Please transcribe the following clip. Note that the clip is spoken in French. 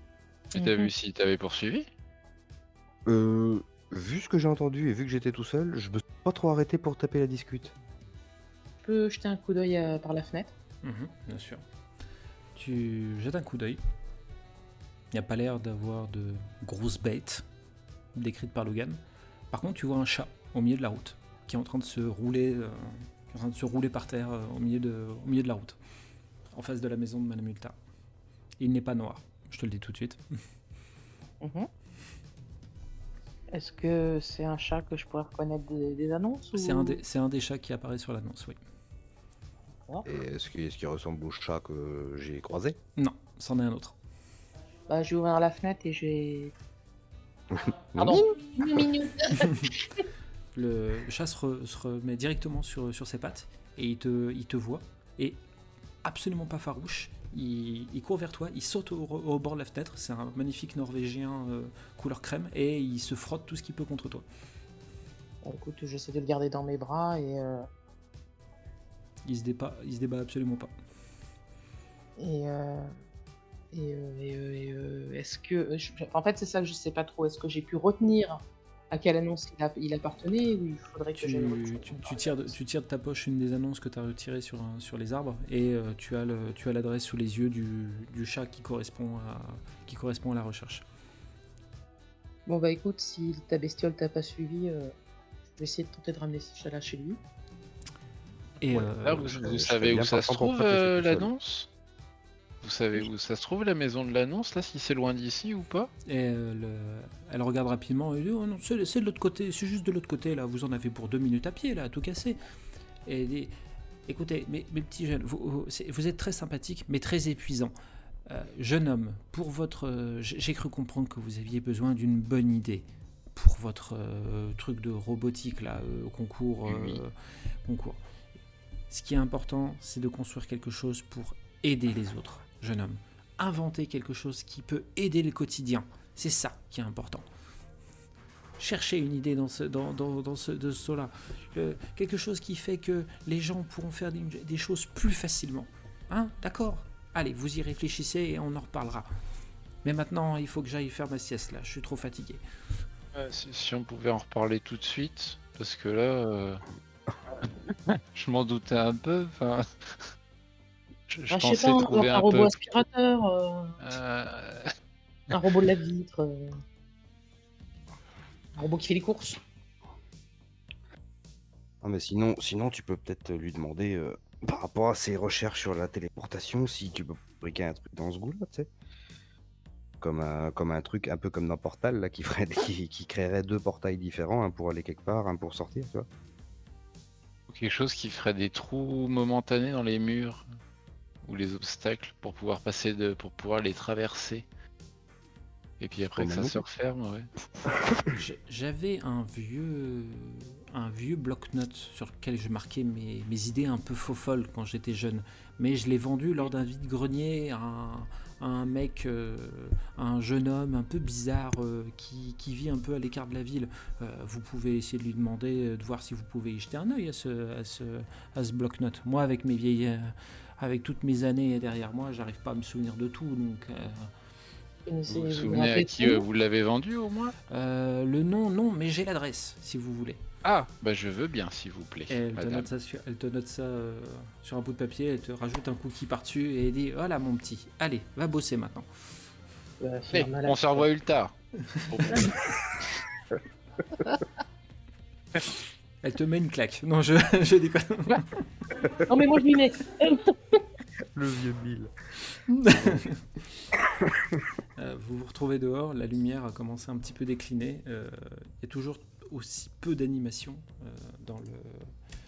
Et t'as Mhm. vu s'il t'avait poursuivi? Euh, vu ce que j'ai entendu et vu que j'étais tout seul, je me suis pas trop arrêté pour taper la discute. Tu peux jeter un coup d'œil euh, par la fenêtre Mhm, bien sûr. Tu jettes un coup d'œil. Il n'y a pas l'air d'avoir de grosses bêtes décrites par Logan. Par contre, tu vois un chat au milieu de la route qui est en train de se rouler, euh, qui est en train de se rouler par terre euh, au, milieu de, au milieu de la route, en face de la maison de Madame Multa. Il n'est pas noir, je te le dis tout de suite. Mhm. Est-ce que c'est un chat que je pourrais reconnaître des, des annonces ou... C'est un, des- c'est un des chats qui apparaît sur l'annonce, oui. Et est-ce qu'il est-ce qu'il ressemble au chat que j'ai croisé? Non, c'en est un autre. Bah, je vais ouvrir la fenêtre et j'ai. Pardon. Mignon. Le chat se, re- se remet directement sur, sur ses pattes et il te, il te voit et absolument pas farouche. Il, il court vers toi, il saute au, au bord de la fenêtre. C'est un magnifique norvégien euh, couleur crème et il se frotte tout ce qu'il peut contre toi. Bon, écoute, j'essaie de le garder dans mes bras et. euh, Il se débat, il se débat absolument pas. Et, euh, et, euh, et, euh, et, euh, est-ce que. je- En fait, c'est ça que je sais pas trop. Est-ce que j'ai pu retenir à quelle annonce il, a- il appartenait ou il faudrait que Tu, tu- tu tires de, tu tires de ta poche une des annonces que tu as retirées sur, sur les arbres et euh, tu as le- tu as l'adresse sous les yeux du, du chat qui correspond, à, qui correspond à la recherche. Bon, bah écoute, si ta bestiole t'a pas suivi, euh, je vais essayer de tenter de ramener ce chat-là chez lui. Et Ouais, euh, Là, vous, je- vous savez où ça se trouve euh, l'annonce? Vous savez où ça se trouve la maison de l'annonce là, si c'est loin d'ici ou pas? Et euh, le- elle regarde rapidement et dit oh non, c'est c'est de l'autre côté, c'est juste de l'autre côté là, vous en avez pour deux minutes à pied là, à tout casser. Et elle dit écoutez, mes, mes petits jeunes, vous, vous- c'est- vous êtes très sympathiques mais très épuisants. Euh, jeune homme, pour votre. euh, j'ai cru comprendre que vous aviez besoin d'une bonne idée pour votre truc de robotique là, euh, concours, Oui. concours. Ce qui est important, c'est de construire quelque chose pour aider les autres, jeune homme. Inventer quelque chose qui peut aider le quotidien. C'est ça qui est important. Cherchez une idée dans ce, dans, dans, ce, de cela. Euh, quelque chose qui fait que les gens pourront faire des, choses plus facilement. Hein D'accord Allez, vous y réfléchissez et on en reparlera. Mais maintenant, il faut que j'aille faire ma sieste là. Je suis trop fatigué. Euh, si, si on pouvait en reparler tout de suite, parce que là, euh, je m'en doutais un peu. Enfin, je, je Ah, pensais pas, un, trouver un un, robot peu. aspirateur, euh, Euh, un robot de la vitre, euh, un robot qui fait les courses. Ah, mais sinon, sinon, tu peux peut-être lui demander, euh, par rapport à ses recherches sur la téléportation, si tu peux fabriquer un truc dans ce goût-là, tu sais. Comme un, comme un truc un peu comme dans Portal, là, qui, ferait, qui, qui créerait deux portails différents, un pour aller quelque part, un pour sortir, tu vois. quelque chose qui ferait des trous momentanés dans les murs ou les obstacles pour pouvoir passer de, pour pouvoir les traverser. Et puis après que ça se referme, ouais. J'avais un vieux, un vieux bloc-notes sur lequel je marquais mes, mes idées un peu faux folles quand j'étais jeune. Mais je l'ai vendu lors d'un vide-grenier à un, à un mec, euh, à un jeune homme un peu bizarre euh, qui, qui vit un peu à l'écart de la ville. Euh, vous pouvez essayer de lui demander euh, de voir si vous pouvez y jeter un œil à ce, à ce, à ce bloc-notes. Moi, avec mes vieilles, euh, avec toutes mes années derrière moi, j'arrive pas à me souvenir de tout. Donc, euh, Vous vous souvenez à qui euh, vous l'avez vendu au moins? Euh, le nom, non, mais j'ai l'adresse si vous voulez. Ah, bah je veux bien s'il vous plaît, elle, te madame. note ça, sur, elle te note ça euh, sur un bout de papier, elle te rajoute un cookie par-dessus et elle dit Voilà mon petit, allez, va bosser maintenant. Euh, malade, on se revoit Ultar. Elle te met une claque. Non, je, je déconne. Non mais moi je lui mets. Le vieux Bill. Euh, vous vous retrouvez dehors, la lumière a commencé un petit peu décliner. euh, Il y a toujours aussi peu d'animation euh, dans le